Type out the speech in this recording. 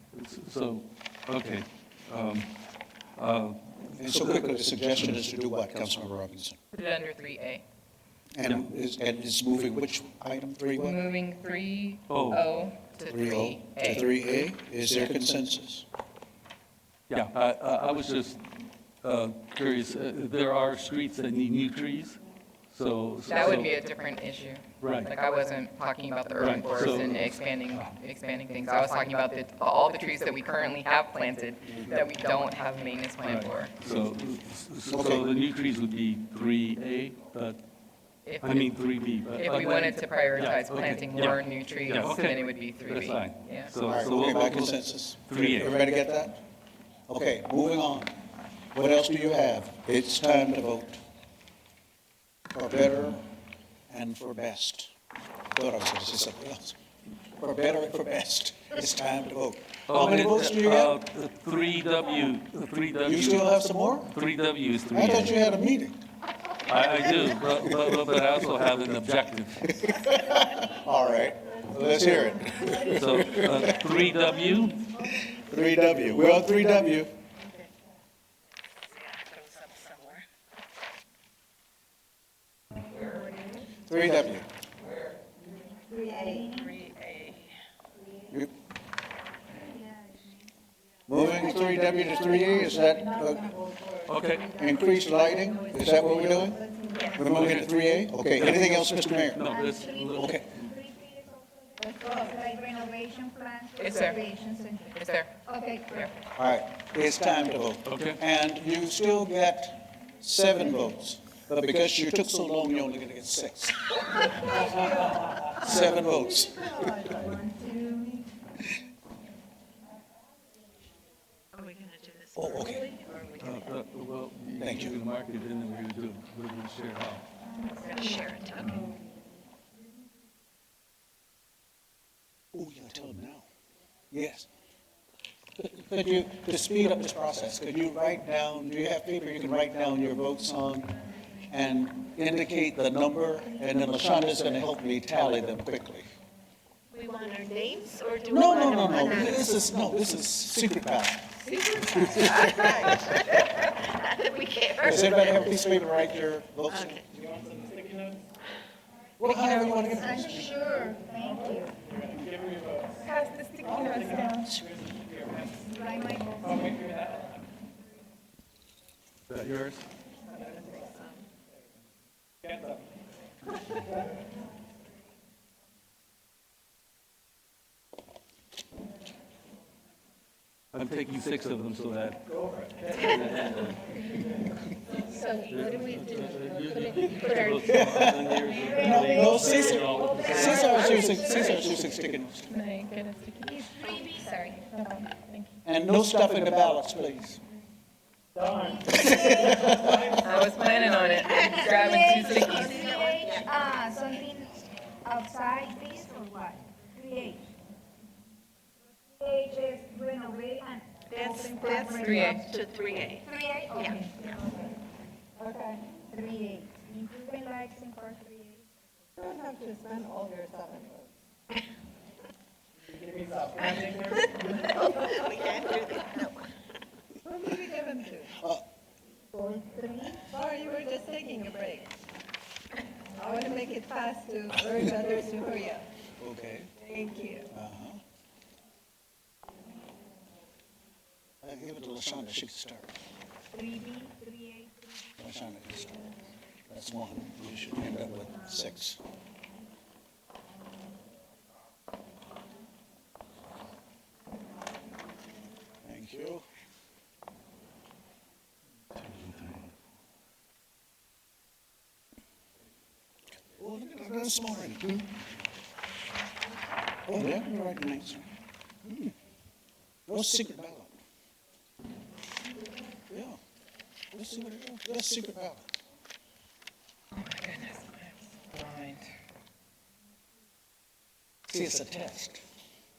So, okay, And so quickly, the suggestion is to do what, Councilmember Robinson? Put it under 3A. And is, and is moving which item, three We're what? moving 3O Oh. to Three O 3A. to three A? Is there consensus? yeah, I, I I was just uh, curious, Uh, there are streets that need new trees, so. so- That would be a different issue. Right. Like, I wasn't talking about the urban Right, forest so- and expanding, expanding things. I was talking about the, all the trees that we currently have planted that we don't have maintenance plan Right. for. So, so Okay. the new trees would be 3A, but, If- I mean, 3B. but- If but we then- wanted to prioritize Yeah, okay, planting yeah. more new trees, Yeah, okay. then it would be 3B. That's fine. Yeah. So- All right, so we'll- okay, by we'll- consensus? 3A. Everybody get that? Okay, moving on. What else do you have? It's time to vote. For better and for best. Thought I was gonna say something else. For better and for best, it's time to vote. How Oh, many it- votes do you uh, have? uh, 3W, 3W. You still have some more? 3W is 3A. I thought you had a meeting. I, I do, but, but, but I also have an objective. All right, let's hear it. So, uh, three W, Three W, we're on three W. Three W. Three A. Moving three W to three A, is that uh, okay. increased lighting? Is that what we're doing? We're moving to three A? Okay, anything else, Mr. Mayor? No, this, Okay, Like renovation plans? Yes, sir. Recreation center. Is there? Okay, great. all right, it's time to vote. okay, And you still get seven votes, but because you took so long, you're only gonna get six. Seven votes. One, two, Are we gonna do this? Oh, okay. Uh, uh, well, you Thank you you. can mark it in and we're gonna do, we're gonna share how. We're gonna share it, okay. Oh, you tell them now. Yes. Could you, to speed up this process, could you write down, do you have paper you can write down your votes on and indicate the number, and then LaShonda's gonna help me tally them quickly. We want our names, or do we No, want no, them no, no, anonymous? this is, no, this is secret ballot. Not that we care. Does everybody have a piece of paper to write your votes? Okay. Well, however you want to I'm get it. sure, thank you. Pass the sticky notes down. Right, Michael? Is that yours? I'm taking six of them so that. So what do we do? No, no, Cesar, Cesar is using, Cesar is using sticky notes. Sorry. And no stuff in the ballots, please. I was planning on it, grabbing two stickies. Create, uh, something outside this or what? Create. Create is renovate and. That's, open that's for Three A. up to 3A. Three A, okay. Okay, three A, improving lights in part three A. We can't do that, no. Sorry, you were just taking a break. I want to make it fast to urge others to hurry up. Okay. Thank you. I give it to LaShonda, she can start. Three B, three A, three LaShonda can start. That's one. You should end up with six. Thank you. Oh, look at that, small one. Oh, that would write an answer. Hmm. No secret ballot. Yeah. Let's see what it is. Let's see what ballot. Oh my goodness, I'm blind. See, it's a test.